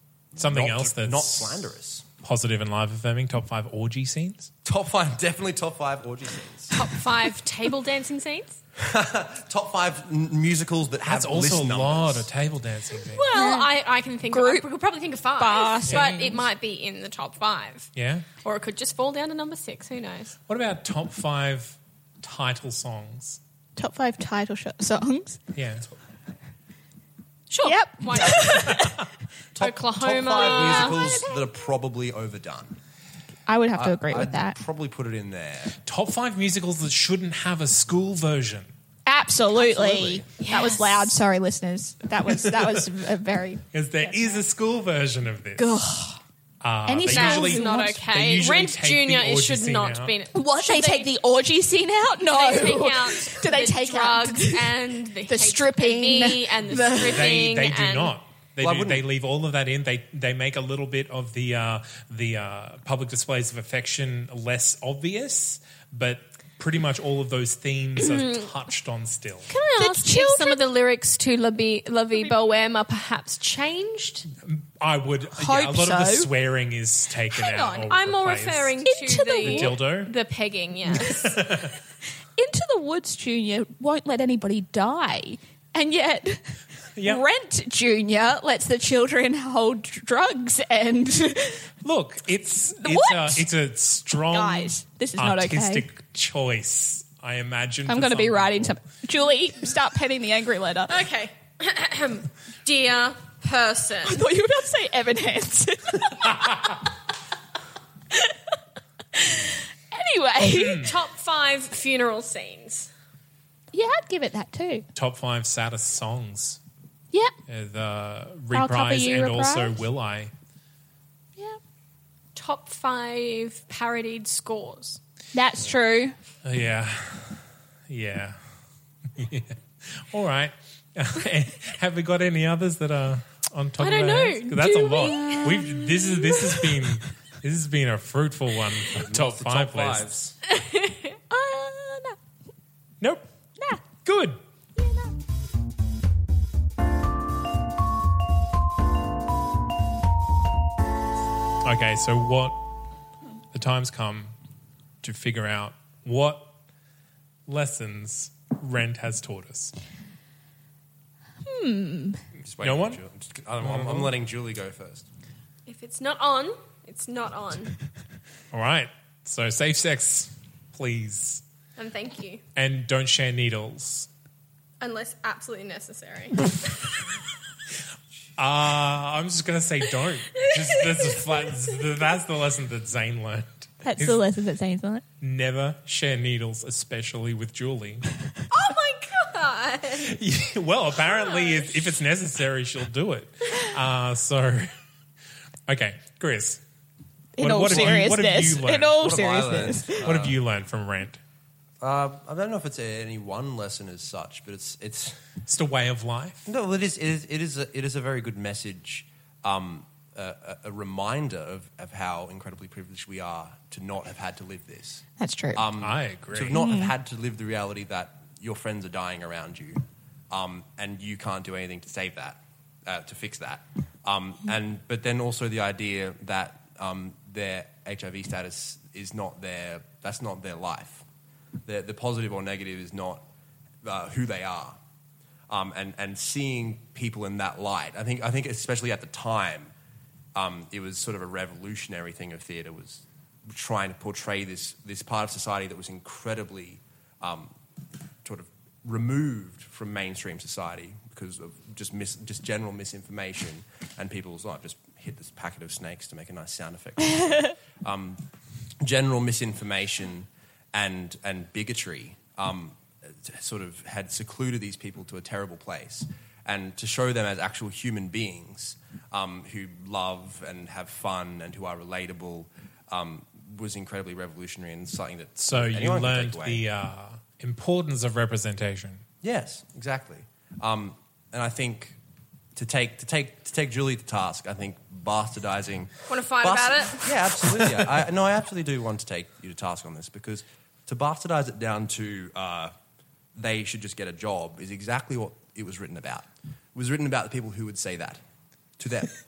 Something not- else that's not slanderous. Positive and live affirming. Top five orgy scenes. Top five, definitely top five orgy scenes. Top five table dancing scenes. top five n- musicals that have That's also a list lot numbers. of table dancing. Things. Well, I, I can think. Group I could probably think of five, bar but scenes. it might be in the top five, Yeah. or it could just fall down to number six. Who knows? What about top five title songs? Top five title sh- songs. Yeah. Sure. Yep. Why not? top, Oklahoma. Top five musicals that are probably overdone. I would have to I- agree with I'd that. Probably put it in there. Top five musicals that shouldn't have a school version. Absolutely. Absolutely. That was Yes. loud. Sorry, listeners. That was that was a very Because there is a school version of this. Uh, Any they sounds usually- not they okay. usually Rent take the Junior. It orgy should scene not out. be. What should they, take the orgy scene out? No. They take out Do they the take out drugs and the, the stripping, HIV and the, the- They stripping? they do and not. They, Well, I do, wouldn't- they leave all of that in. They they make a little bit of the uh, the uh, public displays of affection less obvious, but pretty much all of those themes are Mm. touched on still. Can I The ask children- if some of the lyrics to La Vie, La Vie Bohème are perhaps changed? I would. yeah, a Hope lot of the so. swearing is taken Hang Oh, out. on, or I'm more replaced. referring Into to the, the the dildo. the pegging. Yes, Into the Woods Junior won't let anybody die, and yet Yeah. Rent Junior lets the children hold drugs and Look, it's it's What? a, it's a strong Guys, this is not okay. artistic choice. I imagine. I'm for going to be some writing people. some. Julie, start penning the angry letter. I Okay. Dear person. thought you were about to say Evan Hansen. Hmm. anyway, Top five funeral scenes. yeah, I'd give it that too. top five saddest songs. Yeah, Uh, the I'll Cover reprise You, and Reprise. also will I. yeah, Top five parodied scores. that's true. Uh, yeah. Yeah. yeah. All right. Have we got any others that are on top I of don't our know. heads? 'Cause That's Do a lot. We? have this is this has been this has been a fruitful one for top It's the five top lists. fives. Uh, no, Nope. no. Good. Okay, so what the time's come to figure out what lessons Rent has taught us. Just know for what? Ju- I'm, just- I'm- I'm- Mm-hmm. I'm letting Julie go first. If it's not on, it's not on. All right. So safe sex, please. And thank you. And don't share needles. Unless absolutely necessary. Uh, I'm just going to say don't. Just, that's, a flat, that's the lesson that Zane learned. That's Is the lesson that Zane's on it. Never share needles, especially with Julie. oh my god. well, apparently, if, if it's necessary, she'll do it. Uh, so, okay, Chris. In What- all what have you- what have you seriousness, learned? in all What have I learned? Oh, seriousness, What have you learned from Rent? Uh, I don't know if it's any one lesson as such, but it's it's It's a way of life. no, it is it is it is a, it is a very good message, um, a, a, a reminder of, of how incredibly privileged we are to not have had to live this. That's true. I agree. To Um, not have had to live the reality that your friends are dying around you, um, and you can't do anything to save that, uh, to fix that. Um, and but then also the idea that um, their HIV status is not their that's not their life. The, the positive or negative is not uh, who they are. Um, and and seeing people in that light, I think I think especially at the time, um, it was sort of a revolutionary thing of theatre was trying to portray this this part of society that was incredibly um, sort of removed from mainstream society because of just mis- just general misinformation and people's like just hit this packet of snakes to make a nice sound effect. um, general misinformation and and bigotry um, t- sort of had secluded these people to a terrible place. And to show them as actual human beings um, who love and have fun and who are relatable um, was incredibly revolutionary and something that So you anyone can take learned away. the uh, importance of representation. Yes, exactly. Um, and I think to take to take to take Julie to task, I think bastardizing. Want to fight about it? Yeah, absolutely. I, no, I absolutely do want to take you to task on this because to bastardize it down to uh, they should just get a job is exactly what it was written about. It was written about the people who would say that to them.